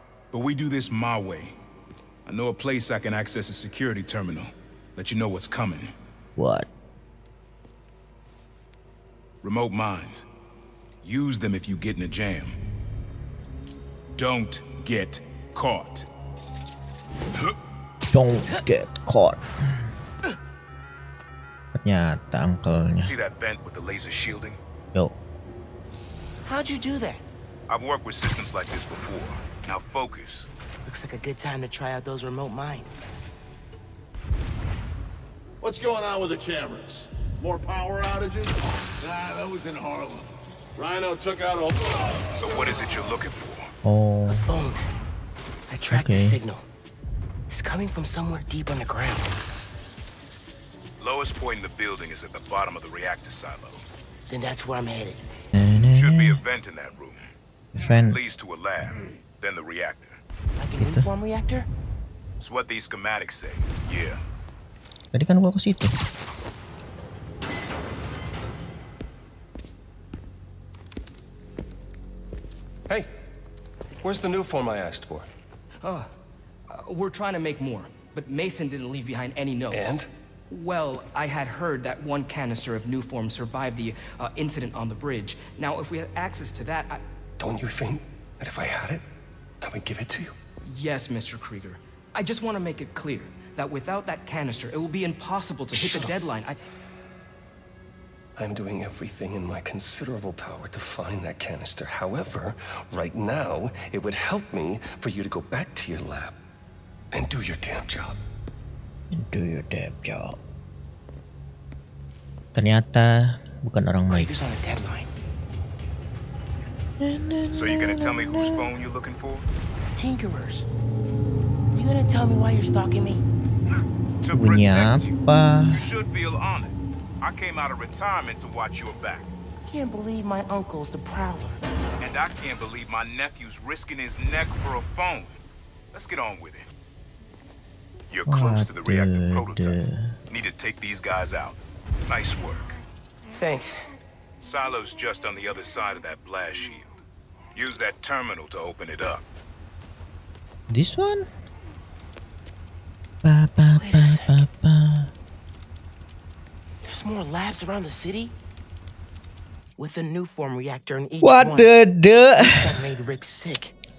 but we do this my way. I know a place I can access a security terminal. Let you know what's coming. What? Remote mines. Use them if you get in a jam. Don't get caught. Don't get caught. Ternyata angkelnya. See that vent with the laser shielding? Yo, How'd you do that? I've worked with systems like this before. Now focus. Looks like a good time to try out those remote mines. What's going on with the cameras? More power outages? Nah, that was in Harlem. Rhino took out a... So what is it you're looking for? oh, A Phone. I tracked the signal. It's coming from somewhere deep underground. Lowest point in the building is at the bottom of the reactor silo. then that's where I'm headed. Should be a vent in that room. Fan. Leads to a lab, then the reactor. Like a Nuform reactor? It's what these schematics say. Yeah. Tadi kan gua ke situ. Where's the Nuform I asked for? Uh, we're trying to make more, but Mason didn't leave behind any notes. And? Well, I had heard that one canister of Nuform survived the uh, incident on the bridge. Now, if we had access to that, I... Don't you think that if I had it, I would give it to you? Yes, Mr. Krieger. I just want to make it clear that without that canister, it will be impossible to hit the deadline. I... I'm doing everything in my considerable power to find that canister. However, right now, it would help me for you to go back to your lab and do your damn job. And do your damn job. Ternyata bukan orang baik. Krieger's on a deadline. So you're gonna tell me whose phone you're looking for? Tinkerers. You gonna tell me why you're stalking me? To Bunyi protect you. apa? You should feel honored. I came out of retirement to watch your back. Can't believe my uncle's the Prowler. And I can't believe my nephew's risking his neck for a phone. Let's get on with it. You're close to the reactor Waduh, prototype. Need to take these guys out. Nice work. Thanks. Silo's just on the other side of that blast shield. Use that terminal to open it up. This one? More labs around the city? With a new form reactor in each What one. the the? That made Rick sick.